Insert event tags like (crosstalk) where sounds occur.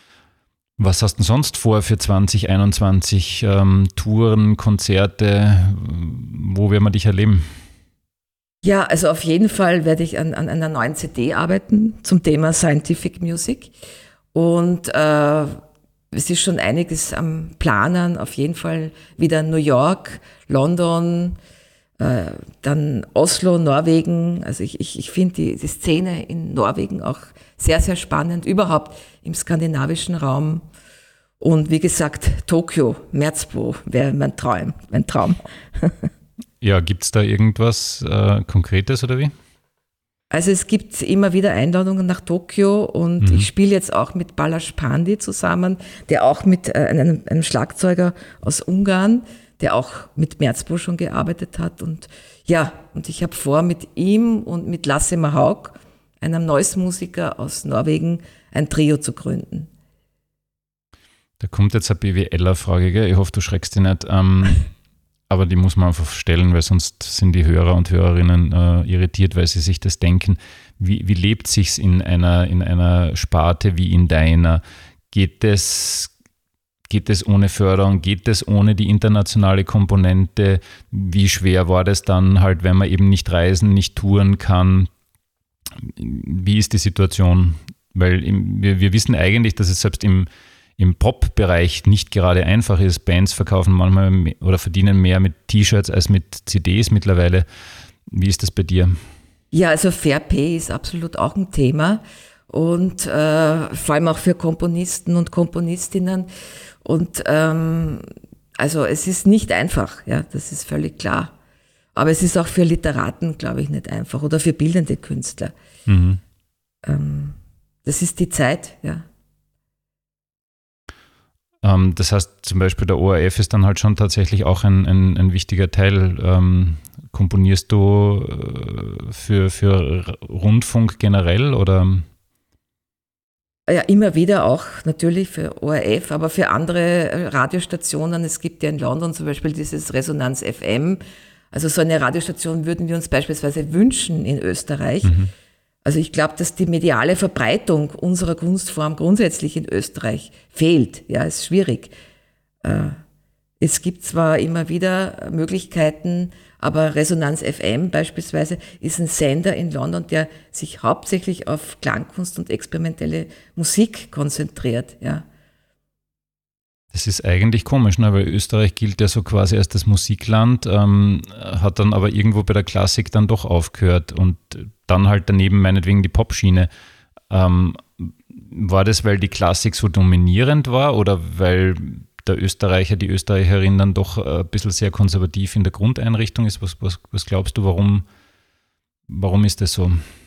Was hast du sonst vor für 2021? Ähm, Touren, Konzerte? Wo werden wir dich erleben? Ja, also auf jeden Fall werde ich an, an einer neuen CD arbeiten zum Thema Scientific Music. Und äh, es ist schon einiges am Planen. Auf jeden Fall wieder New York, London, äh, dann Oslo, Norwegen. Also ich, ich, ich finde die, die Szene in Norwegen auch sehr, sehr spannend. Überhaupt im skandinavischen Raum. Und wie gesagt, Tokio, Märzbo wäre mein Traum. Mein Traum. (laughs) Ja, gibt es da irgendwas äh, Konkretes oder wie? Also es gibt immer wieder Einladungen nach Tokio und mhm. ich spiele jetzt auch mit Balash Pandi zusammen, der auch mit äh, einem, einem, Schlagzeuger aus Ungarn, der auch mit Merzbo schon gearbeitet hat. Und ja, und ich habe vor, mit ihm und mit Lasse Mahauk, einem Noise-Musiker aus Norwegen, ein Trio zu gründen. Da kommt jetzt eine BWLer-Frage, ich hoffe, du schreckst dich nicht. Ähm, (laughs) aber die muss man einfach stellen, weil sonst sind die Hörer und Hörerinnen äh, irritiert, weil sie sich das denken. Wie, wie lebt sich's in einer, in einer Sparte wie in deiner? Geht es, geht es ohne Förderung? Geht es ohne die internationale Komponente? Wie schwer war das dann halt, wenn man eben nicht reisen, nicht touren kann? Wie ist die Situation? Weil wir, wir wissen eigentlich, dass es selbst im im Pop-Bereich nicht gerade einfach ist. Bands verkaufen manchmal mehr, oder verdienen mehr mit T-Shirts als mit CDs mittlerweile. Wie ist das bei dir? Ja, also Fair Pay ist absolut auch ein Thema und äh, vor allem auch für Komponisten und Komponistinnen. Und ähm, also es ist nicht einfach, ja, das ist völlig klar. Aber es ist auch für Literaten, glaube ich, nicht einfach oder für bildende Künstler. Mhm. Ähm, das ist die Zeit, ja. Ähm, das heißt, zum Beispiel der ORF ist dann halt schon tatsächlich auch ein, ein, ein wichtiger Teil. Ähm, komponierst du äh, für, für Rundfunk generell oder? Ja, immer wieder auch natürlich für ORF, aber für andere Radiostationen. Es gibt ja in London zum Beispiel dieses Resonanz FM. Also so eine Radiostation würden wir uns beispielsweise wünschen in Österreich. Mhm. Also ich glaube, dass die mediale Verbreitung unserer Kunstform grundsätzlich in Österreich fehlt. Ja, ist schwierig. Äh, es gibt zwar immer wieder Möglichkeiten, aber Resonanz FM beispielsweise ist ein Sender in London, der sich hauptsächlich auf Klangkunst und experimentelle Musik konzentriert. Ja. Das ist eigentlich komisch, ne? weil Österreich gilt ja so quasi als das Musikland, ähm, hat dann aber irgendwo bei der Klassik dann doch aufgehört und dann halt daneben meinetwegen die Popschiene. Ähm, war das, weil die Klassik so dominierend war oder weil der Österreicher, die Österreicherin dann doch äh, ein bisschen sehr konservativ in der Grundeinrichtung ist? Was, was, was glaubst du, warum, warum ist das so?